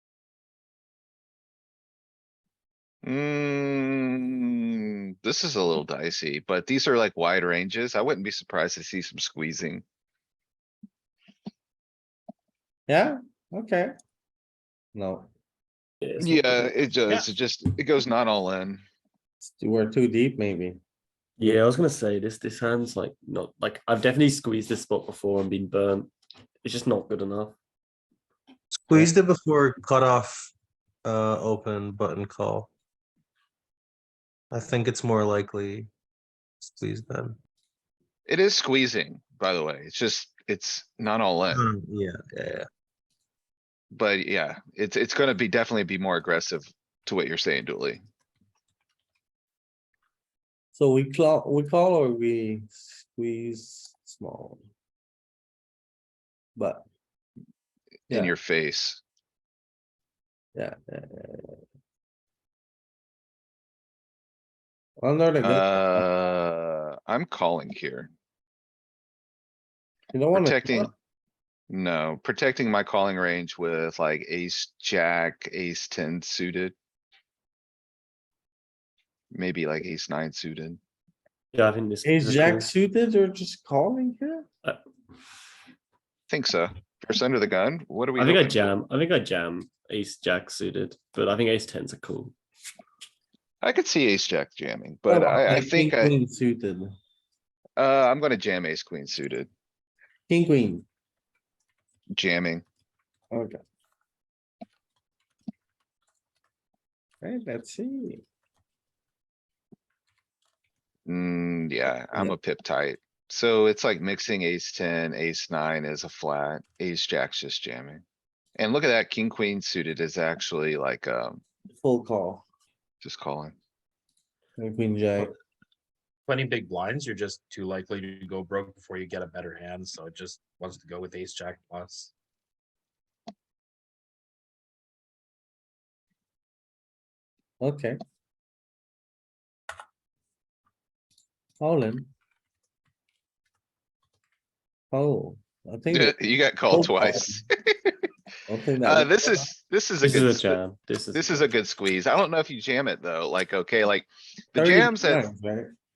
Mm, this is a little dicey, but these are like wide ranges. I wouldn't be surprised to see some squeezing. Yeah, okay. No, Yeah, it does. It just, it goes not all in. you were too deep, maybe. Yeah, I was gonna say this. This hand's like not like I've definitely squeezed this spot before and been burnt. It's just not good enough. Squeezed it before cutoff, uh, open button call. I think it's more likely squeeze them. It is squeezing, by the way. It's just, it's not all in, Mm, Yeah, yeah, yeah. but yeah, it's, it's gonna be definitely be more aggressive to what you're saying, Dooley. So we call, we call or we squeeze small. But, Yeah. In your face. yeah. yeah, yeah, yeah. Under the gun, Uh, I'm calling here, you don't wanna. protecting. No, protecting my calling range with like ace, jack, ace ten suited. Maybe like ace nine suited. Yeah, I think this Is this jack call- suited or just calling here? Think so. First under the gun, what are we? I think I hoping? jam. I think I jam ace jack suited, but I think ace tens are cool. I could see ace jack jamming, but Oh, I, I like think king, I, queen Suited, uh, I'm gonna jam ace queen suited, king, queen, jamming. okay. Right, let's see. Mm, yeah, I'm Yeah. a pip tight. So it's like mixing ace ten, ace nine is a flat, ace jack's just jamming. And look at that, king queen suited is actually like, um, Full call, just calling. and queen jack, plenty big blinds, you're just too likely to go broke before you get a better hand, so it just wants to go with ace jack plus. okay. All in. Oh, I think, that- You got Oh, called twice. I think Uh, that, this is, this is a This good, is a s- jam. This is this is a good squeeze. I don't know if you jam it though, like, okay, like, the 30 jams at blinds, right?